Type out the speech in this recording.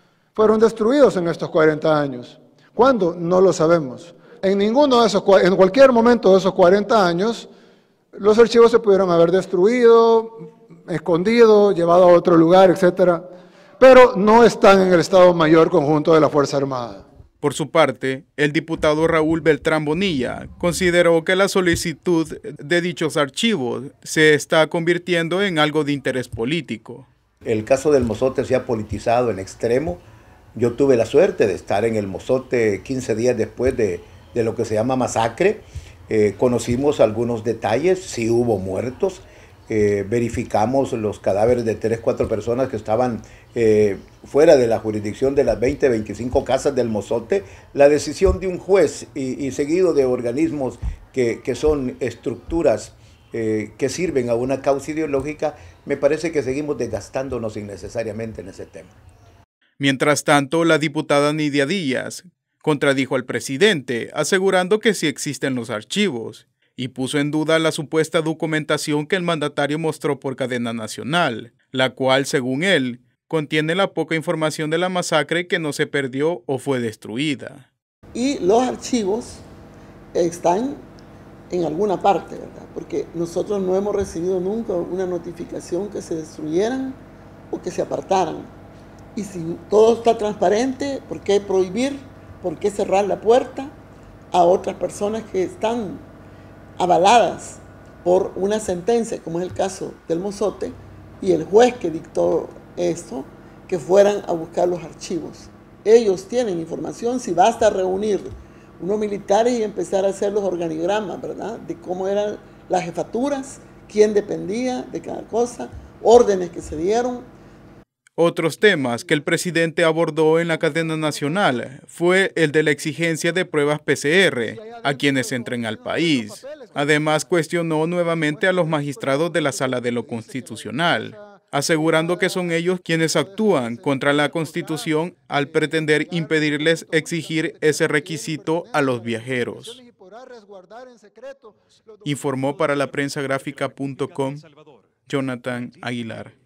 fueron destruidos en estos 40 años. ¿Cuándo? No lo sabemos. En ninguno de esos, en cualquier momento de esos 40 años, los archivos se pudieron haber destruido, escondido, llevado a otro lugar, etcétera, pero no están en el Estado Mayor Conjunto de la Fuerza Armada. Por su parte, el diputado Raúl Beltrán Bonilla consideró que la solicitud de dichos archivos se está convirtiendo en algo de interés político. El caso del Mozote se ha politizado en extremo. Yo tuve la suerte de estar en el Mozote 15 días después de, de lo que se llama masacre eh, conocimos algunos detalles, si hubo muertos, eh, verificamos los cadáveres de tres, cuatro personas que estaban eh, fuera de la jurisdicción de las 20, 25 casas del Mozote. La decisión de un juez y, seguido de organismos que, que son estructuras que sirven a una causa ideológica, me parece que seguimos desgastándonos innecesariamente en ese tema. Mientras tanto, la diputada Nidia Díaz Contradijo al presidente, asegurando que sí existen los archivos, y puso en duda la supuesta documentación que el mandatario mostró por cadena nacional, la cual, según él, contiene la poca información de la masacre que no se perdió o fue destruida. Y los archivos están en alguna parte, ¿verdad? Porque nosotros no hemos recibido nunca una notificación que se destruyeran o que se apartaran. Y si todo está transparente, ¿por qué prohibir ¿Por qué cerrar la puerta a otras personas que están avaladas por una sentencia, como es el caso del Mozote, y el juez que dictó esto, que fueran a buscar los archivos? Ellos tienen información, si basta reunir unos militares y empezar a hacer los organigramas, ¿verdad? De cómo eran las jefaturas, quién dependía de cada cosa, órdenes que se dieron, otros temas que el presidente abordó en la cadena nacional fue el de la exigencia de pruebas PCR a quienes entren al país. Además, cuestionó nuevamente a los magistrados de la Sala de lo Constitucional, asegurando que son ellos quienes actúan contra la Constitución al pretender impedirles exigir ese requisito a los viajeros. Informó para la prensa gráfica.com Jonathan Aguilar.